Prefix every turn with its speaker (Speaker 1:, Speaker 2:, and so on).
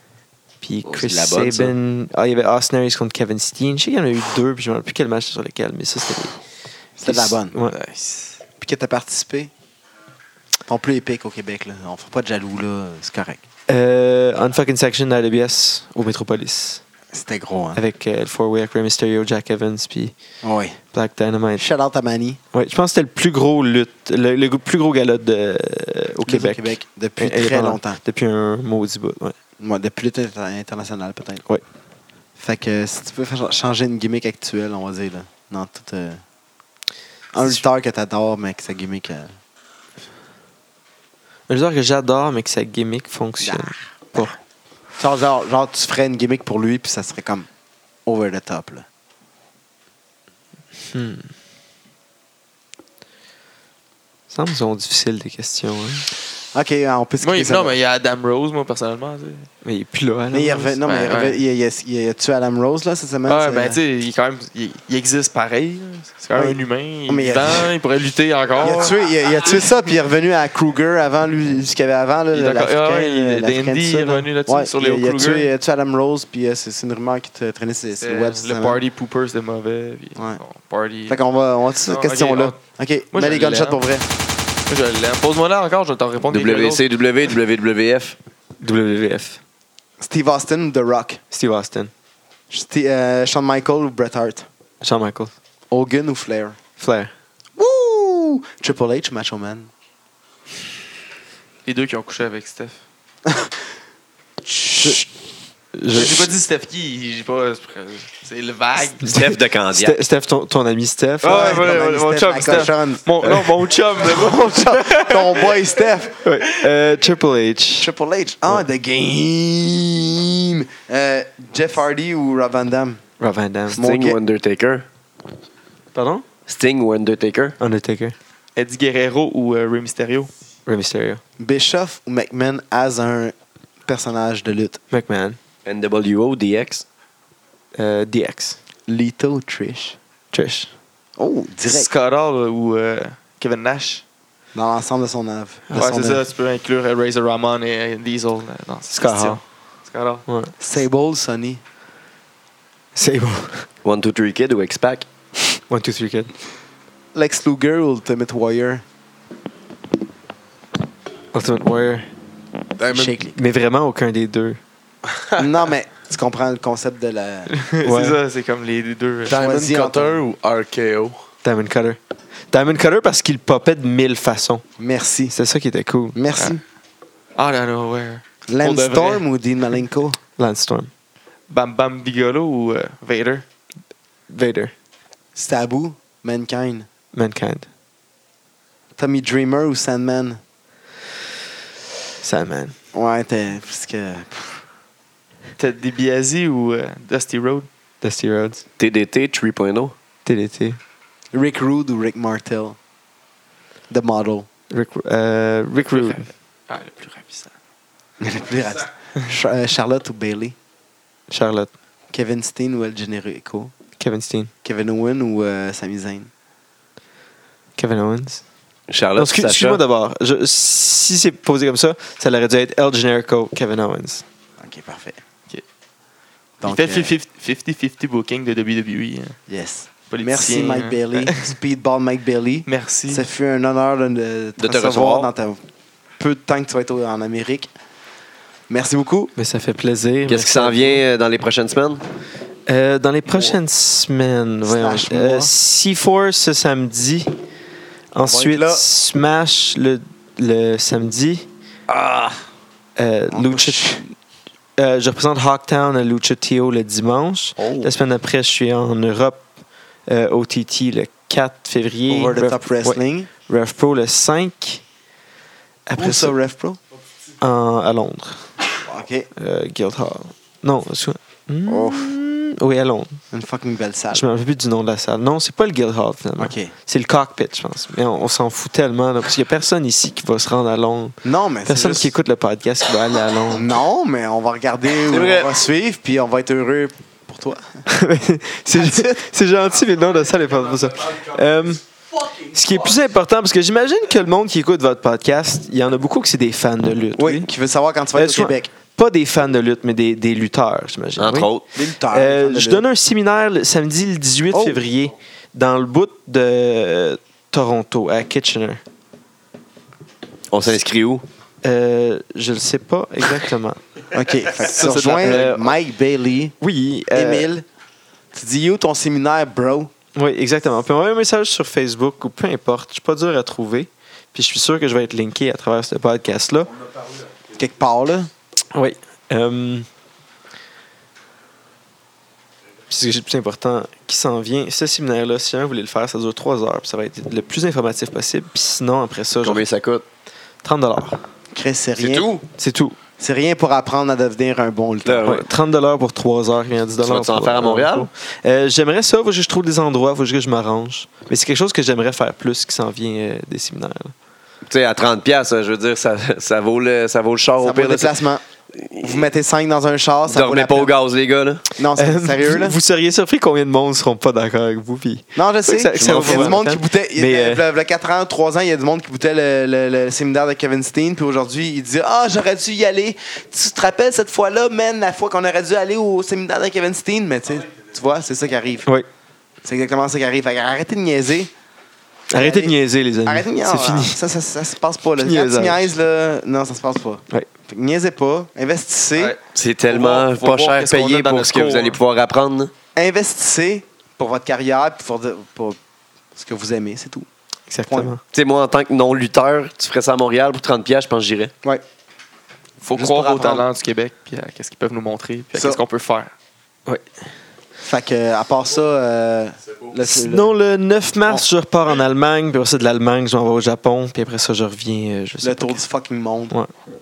Speaker 1: Puis
Speaker 2: Oh,
Speaker 1: Chris
Speaker 2: c'est de la bonne, ça.
Speaker 1: Sabin. Ah, il y avait Austin Harris contre Kevin Steen. Je sais qu'il y en a eu deux, puis je me rappelle plus quel match sur lequel, mais ça, c'était.
Speaker 3: C'était de la bonne.
Speaker 1: Ouais.
Speaker 4: Nice.
Speaker 3: Puis que t'as participé. Ils sont plus épiques au Québec, là. On fait pas de jaloux, là. C'est correct.
Speaker 1: Euh, Unfucking Section à l'EBS au Metropolis.
Speaker 3: C'était gros, hein.
Speaker 1: Avec euh, le four-way avec Rey Mysterio, Jack Evans, puis
Speaker 3: Oui.
Speaker 1: Black Dynamite.
Speaker 3: Shout out à Manny.
Speaker 1: Ouais, je pense que c'était le plus gros lutte, le, le plus gros gala de, euh, au
Speaker 3: Lutte
Speaker 1: Québec.
Speaker 3: Québec. Depuis
Speaker 1: Euh,
Speaker 3: très
Speaker 1: indépendant.
Speaker 3: longtemps.
Speaker 1: Depuis un maudit bout. Ouais.
Speaker 3: Moi, depuis lutte inter- internationale, peut-être.
Speaker 1: Ouais.
Speaker 3: Fait que si tu peux faire- changer une gimmick actuelle, on va dire, là. Dans tout. euh, Un
Speaker 1: Si-
Speaker 3: lutteur que t'adores, mais que sa gimmick. euh,
Speaker 1: Un lutteur que j'adore, mais que sa gimmick fonctionne
Speaker 3: Bah.
Speaker 1: pas.
Speaker 3: Genre, genre, genre, tu ferais une gimmick pour lui, puis ça serait comme over the top. Là.
Speaker 1: Ça me semble difficile des questions. hein.
Speaker 3: Ok, on peut se
Speaker 4: Moi,
Speaker 3: quitter
Speaker 4: il-
Speaker 3: ça,
Speaker 4: non,
Speaker 3: là.
Speaker 4: mais il y a Adam Rose, moi, personnellement. tu sais.
Speaker 1: Mais il est plus là. là,
Speaker 3: Mais il
Speaker 1: là.
Speaker 3: revient. Non, mais il
Speaker 4: Ouais,
Speaker 3: revient.
Speaker 4: ouais.
Speaker 3: Il, il, il- il a tué Adam Rose, là, cette semaine.
Speaker 4: Ouais,
Speaker 3: c'est-
Speaker 4: ben, tu sais, il, est quand même- il- il existe pareil. là. C'est quand même
Speaker 3: Ouais. Ah,
Speaker 4: un humain. Il
Speaker 3: Mais il y
Speaker 4: est
Speaker 3: a-
Speaker 4: vivant, il pourrait lutter encore.
Speaker 3: Il a, tué, il, a, il a tué ça, puis il est revenu à Kruger avant lui, ce qu'il y avait avant. Là,
Speaker 4: Il est d'accord.
Speaker 3: l'Africain,
Speaker 4: Ah ouais, il-
Speaker 3: euh, l'Africain
Speaker 4: Dandy
Speaker 3: du
Speaker 4: est
Speaker 3: Sud, là.
Speaker 4: revenu là-dessus, sur
Speaker 3: il-
Speaker 4: Léo
Speaker 3: il a tué-
Speaker 4: Kruger.
Speaker 3: Il a tué Adam Rose, puis euh, c'est c'est une rumeur qui te traînait sur sur le
Speaker 4: Euh,
Speaker 3: web. cette
Speaker 4: le
Speaker 3: semaine.
Speaker 4: party pooper cette mauvais. puis
Speaker 3: Ouais.
Speaker 4: bon, party.
Speaker 3: Fait qu'on va. On va cette
Speaker 4: Non,
Speaker 3: question-là. Ok,
Speaker 4: Ah, Moi,
Speaker 3: mets
Speaker 4: je
Speaker 3: les gunshots
Speaker 4: l'aime.
Speaker 3: pour vrai.
Speaker 4: Moi, je l'aime. Pose-moi là encore, je vais t'en répondre. quelques autres.
Speaker 2: WCW, WWF.
Speaker 1: WWF.
Speaker 3: Steve Austin ou The Rock
Speaker 1: Steve Austin.
Speaker 3: Sti- euh, Shawn Michael ou Bret Hart
Speaker 1: Shawn Michaels.
Speaker 3: Hogan ou Flair
Speaker 1: Flair.
Speaker 3: Wouh Triple H ou Macho Man
Speaker 4: Les deux qui ont couché avec Steph.
Speaker 1: Je-
Speaker 4: J'ai pas dit Steph qui, j'ai pas. C'est le vague.
Speaker 2: Steph de Candia.
Speaker 1: Ste- Steph, ton, ton ami Steph.
Speaker 4: Ah ouais,
Speaker 3: ton
Speaker 4: voilà,
Speaker 3: ami
Speaker 4: voilà, mon
Speaker 3: Steph,
Speaker 4: chum,
Speaker 3: la
Speaker 4: Steph.
Speaker 3: cochonne.
Speaker 4: Mon, non, mon chum, le gars.
Speaker 3: Ton boy Steph.
Speaker 1: Ouais. Euh, Triple H.
Speaker 3: Triple H. Ah, The Game. Euh, Jeff Hardy ou Rob Van Damme?
Speaker 1: Rob Van Damme.
Speaker 3: Mon
Speaker 2: Sting
Speaker 3: gars-
Speaker 2: ou Undertaker.
Speaker 1: Pardon?
Speaker 2: Sting ou Undertaker.
Speaker 1: Undertaker.
Speaker 4: Eddie Guerrero ou euh, Rey Mysterio
Speaker 1: Rey Mysterio.
Speaker 3: Bischoff ou McMahon as un personnage de lutte?
Speaker 1: McMahon.
Speaker 2: NWO, DX.
Speaker 1: Euh, DX.
Speaker 3: Lito ou Trish?
Speaker 1: Trish.
Speaker 3: Oh, direct.
Speaker 4: Scott Hall ou euh, Kevin Nash
Speaker 3: Dans l'ensemble de son œuvre. De
Speaker 4: Ouais,
Speaker 3: son
Speaker 4: c'est
Speaker 3: œuvre.
Speaker 4: ça, tu peux inclure euh, Razor Ramon et euh, Diesel euh, dans cette
Speaker 1: Scott
Speaker 4: question.
Speaker 1: Hall.
Speaker 4: Scott Hall.
Speaker 1: Ouais.
Speaker 3: Sable, Sonny.
Speaker 1: C'est bon.
Speaker 2: One, Two, Three Kid ou X-Pac.
Speaker 1: 1, 2, 3, 4.
Speaker 3: Lex Luger ou Ultimate Warrior?
Speaker 1: Ultimate Warrior.
Speaker 5: Hey, mais-
Speaker 3: Shake.
Speaker 1: Mais vraiment aucun des deux.
Speaker 3: non, mais tu comprends le concept de la.
Speaker 1: Ouais.
Speaker 4: c'est ça, c'est comme les les deux. euh,
Speaker 5: Diamond
Speaker 3: Choisis
Speaker 5: Cutter ou RKO?
Speaker 1: Diamond Cutter. Diamond Cutter parce qu'il popait de mille façons.
Speaker 3: Merci.
Speaker 1: C'est ça qui était cool.
Speaker 3: Merci.
Speaker 4: Out of nowhere. Pour de
Speaker 3: Lance
Speaker 4: vrai.
Speaker 3: Storm ou Dean Malenko?
Speaker 1: Landstorm.
Speaker 4: Bam Bam Bigelow ou euh, Vader
Speaker 1: Vader.
Speaker 3: Sabu, Mankind.
Speaker 1: Mankind.
Speaker 3: Tommy Dreamer ou Sandman?
Speaker 1: Sandman.
Speaker 3: Ouais, t'es. Parce que.
Speaker 4: Ted DiBiase ou euh, Dusty Road
Speaker 1: Dusty Rhodes.
Speaker 2: TDT 3.0.
Speaker 1: TDT.
Speaker 3: Rick Rude ou Rick Martel? The Model.
Speaker 1: Rick, euh, Rick Rude.
Speaker 4: Ah, le plus ravissant.
Speaker 3: Le plus rapide. Char- euh, Charlotte ou Bailey?
Speaker 1: Charlotte.
Speaker 3: Kevin Steen ou El Generico?
Speaker 1: Kevin Steen.
Speaker 3: Kevin Owen ou euh, Sami Zayn?
Speaker 1: Kevin Owens. Non,
Speaker 2: Charlotte,
Speaker 1: excu-
Speaker 2: Sacha.
Speaker 1: Excuse-moi d'abord. Je- Si c'est posé comme ça, ça aurait dû être El Generico, Kevin Owens.
Speaker 3: Ok, parfait.
Speaker 4: Ok.
Speaker 3: Donc,
Speaker 4: Il fait
Speaker 3: euh,
Speaker 4: 50-50 booking de WWE. hein.
Speaker 3: Yes. Merci,
Speaker 4: Politicien,
Speaker 3: Mike
Speaker 4: hein.
Speaker 3: Bailey. Speedball Mike Bailey.
Speaker 4: Merci.
Speaker 3: Ça fut un honneur de, de te
Speaker 2: De te recevoir.
Speaker 3: recevoir dans ta peu de temps que tu vas être au- en Amérique. Merci beaucoup.
Speaker 1: Mais ça fait plaisir.
Speaker 2: Qu'est-ce qui s'en vient euh, dans les prochaines semaines?
Speaker 1: Euh, dans les prochaines semaines, voyons.
Speaker 3: Slash
Speaker 1: Euh,
Speaker 3: mois.
Speaker 1: C4 ce samedi.
Speaker 3: être
Speaker 1: Ensuite,
Speaker 3: là.
Speaker 1: Smash le, le samedi.
Speaker 3: Ah!
Speaker 1: Euh, Lucha- euh, je représente Hawktown à Lucha Tio le dimanche.
Speaker 3: Oh.
Speaker 1: La semaine après, je suis en Europe euh, au TT le 4 février.
Speaker 3: Over the
Speaker 1: Rev-
Speaker 3: Top
Speaker 1: ouais,
Speaker 3: Wrestling.
Speaker 1: Rev Pro le 5. Après
Speaker 3: Où ça,
Speaker 1: ça,
Speaker 3: Ref Pro?
Speaker 1: en- à Londres.
Speaker 3: OK.
Speaker 1: Euh, Guildhall. Non, sou- Hmm,
Speaker 3: Ouf.
Speaker 1: oui, à Londres.
Speaker 3: Une fucking belle salle.
Speaker 1: Je me rappelle plus du nom de la salle. Non, c'est pas le Guildhall, finalement.
Speaker 3: OK.
Speaker 1: C'est le cockpit, je pense. Mais on, on s'en fout tellement, là, parce qu'il n'y a personne ici qui va se rendre à Londres.
Speaker 3: Non, mais c'est
Speaker 1: Personne
Speaker 3: juste- Mm.
Speaker 1: qui écoute le podcast qui va aller à Londres.
Speaker 3: Non, mais on va regarder où
Speaker 2: vrai.
Speaker 3: on va suivre, puis on va être heureux pour toi.
Speaker 1: c'est, c'est gentil, mais le nom de la salle n'est pas pour ça. Euh, ce qui est plus important, parce que j'imagine que le monde qui écoute votre podcast, il y en a beaucoup qui c'est des fans de lutte.
Speaker 3: Oui, qui veut savoir quand tu vas
Speaker 1: Euh,
Speaker 3: être au
Speaker 1: soin-
Speaker 3: Québec.
Speaker 1: pas des fans de lutte, mais des, des lutteurs, j'imagine.
Speaker 2: Entre
Speaker 1: oui.
Speaker 2: autres.
Speaker 3: Des lutteurs, des
Speaker 1: Euh,
Speaker 3: fans de
Speaker 1: je
Speaker 3: lutte.
Speaker 1: donne un séminaire le samedi le 18
Speaker 3: Oh.
Speaker 1: février dans le bout de euh, Toronto, à Kitchener.
Speaker 2: On s'inscrit où?
Speaker 1: Euh, je le sais pas exactement.
Speaker 3: OK. Fait que tu
Speaker 1: c'est
Speaker 3: rejoins
Speaker 1: dans- euh,
Speaker 3: Mike Bailey,
Speaker 1: Oui. euh,
Speaker 3: Emile. Tu dis yo ton séminaire, bro.
Speaker 1: Oui, exactement. Puis envoyer un message sur Facebook ou peu importe. Je suis pas dur à trouver. Puis je suis sûr que je vais être linké à travers ce podcast-là.
Speaker 3: Quelque part, là.
Speaker 1: Oui. Euh, c'est ce que j'ai de plus important qui s'en vient. Ce séminaire-là, si un voulait le faire, ça dure trois heures. puis ça va être le plus informatif possible. Puis sinon, après ça, genre
Speaker 2: Combien ça coûte?
Speaker 1: 30
Speaker 3: Chris, c'est
Speaker 2: C'est
Speaker 3: rien.
Speaker 2: tout?
Speaker 1: C'est tout.
Speaker 3: C'est rien pour apprendre à devenir un bon lutteur.
Speaker 1: Ouais, 30 Euh, pour 3 heures, il y a 10
Speaker 2: Tu vas-tu en
Speaker 1: pour-
Speaker 2: faire à Montréal?
Speaker 1: Euh, J'aimerais ça, faut que je trouve des endroits, faut que je m'arrange. Mais c'est quelque chose que j'aimerais faire plus qui s'en vient euh, des séminaires. là.
Speaker 2: Tu sais, à 30$, piastres, je veux dire, ça, ça, vaut, le, ça vaut le char
Speaker 3: Ça
Speaker 2: au
Speaker 3: vaut le
Speaker 2: pire. là.
Speaker 3: déplacement. Vous mettez 5 dans un char, ça vaut
Speaker 2: Dormez
Speaker 3: la
Speaker 2: pas au
Speaker 3: peine.
Speaker 2: gaz, les gars, là.
Speaker 3: Non, c'est
Speaker 1: Euh,
Speaker 3: sérieux,
Speaker 1: vous-
Speaker 3: là.
Speaker 1: Vous seriez surpris combien de monde ne seront pas d'accord avec vous. Puis...
Speaker 3: Non, je sais.
Speaker 1: que ça- que ça
Speaker 3: il
Speaker 1: vaut
Speaker 3: y a du
Speaker 1: vraiment
Speaker 3: monde
Speaker 1: la
Speaker 3: qui
Speaker 1: peine.
Speaker 3: boutait. Il
Speaker 1: Mais,
Speaker 3: y a-
Speaker 1: euh,
Speaker 3: il y a 4 ans, 3 ans, il y a du monde qui boutait le, le- le séminaire de Kevin Steen. Puis aujourd'hui, il dit Ah, j'aurais dû y aller. Tu te rappelles cette fois-là, man, la fois qu'on aurait dû aller au séminaire de Kevin Steen? Mais tu sais, tu vois, c'est ça qui arrive.
Speaker 1: Oui.
Speaker 3: C'est exactement ça qui arrive. Fait que arrêtez de niaiser.
Speaker 1: Arrêtez
Speaker 3: Allez.
Speaker 1: de niaiser, les amis.
Speaker 3: Arrêtez de niaiser. Ah,
Speaker 1: C'est fini.
Speaker 3: Ça, ça, ça se passe pas. Là. Quand
Speaker 1: Fini les
Speaker 3: tu
Speaker 1: âges.
Speaker 3: niaises, là, non, ça se passe pas.
Speaker 1: Ouais.
Speaker 3: Fait que niaisez pas. Investissez.
Speaker 4: Ouais.
Speaker 2: C'est tellement
Speaker 4: voir- faut
Speaker 2: pas
Speaker 4: voir
Speaker 2: cher
Speaker 4: qu'est-ce qu'on
Speaker 2: payé
Speaker 4: a dans
Speaker 2: pour
Speaker 4: notre
Speaker 2: ce que vous
Speaker 4: cours,
Speaker 2: allez
Speaker 4: hein.
Speaker 2: pouvoir apprendre. là.
Speaker 3: Investissez pour votre carrière puis pour, pour ce que vous aimez. C'est tout.
Speaker 1: Exactement.
Speaker 2: Tu sais, moi, en tant que non-lutteur, tu ferais ça à Montréal pour 30$, piastres, je pense que j'irais.
Speaker 3: Ouais.
Speaker 4: faut
Speaker 3: Juste
Speaker 4: croire
Speaker 3: pour
Speaker 4: au
Speaker 3: apprendre.
Speaker 4: talent du Québec, puis à qu'est-ce qu'ils peuvent nous montrer, puis à
Speaker 3: Ça.
Speaker 4: qu'est-ce qu'on peut faire.
Speaker 3: Fait que, à part ça, euh, le-
Speaker 1: Sinon, le 9 mars, je repars en Allemagne. Puis après ça, de l'Allemagne, je m'en vais au Japon. Puis après ça, je reviens. euh, je
Speaker 3: le,
Speaker 1: sais
Speaker 3: le
Speaker 1: pas
Speaker 3: tour du fucking monde.
Speaker 1: quand.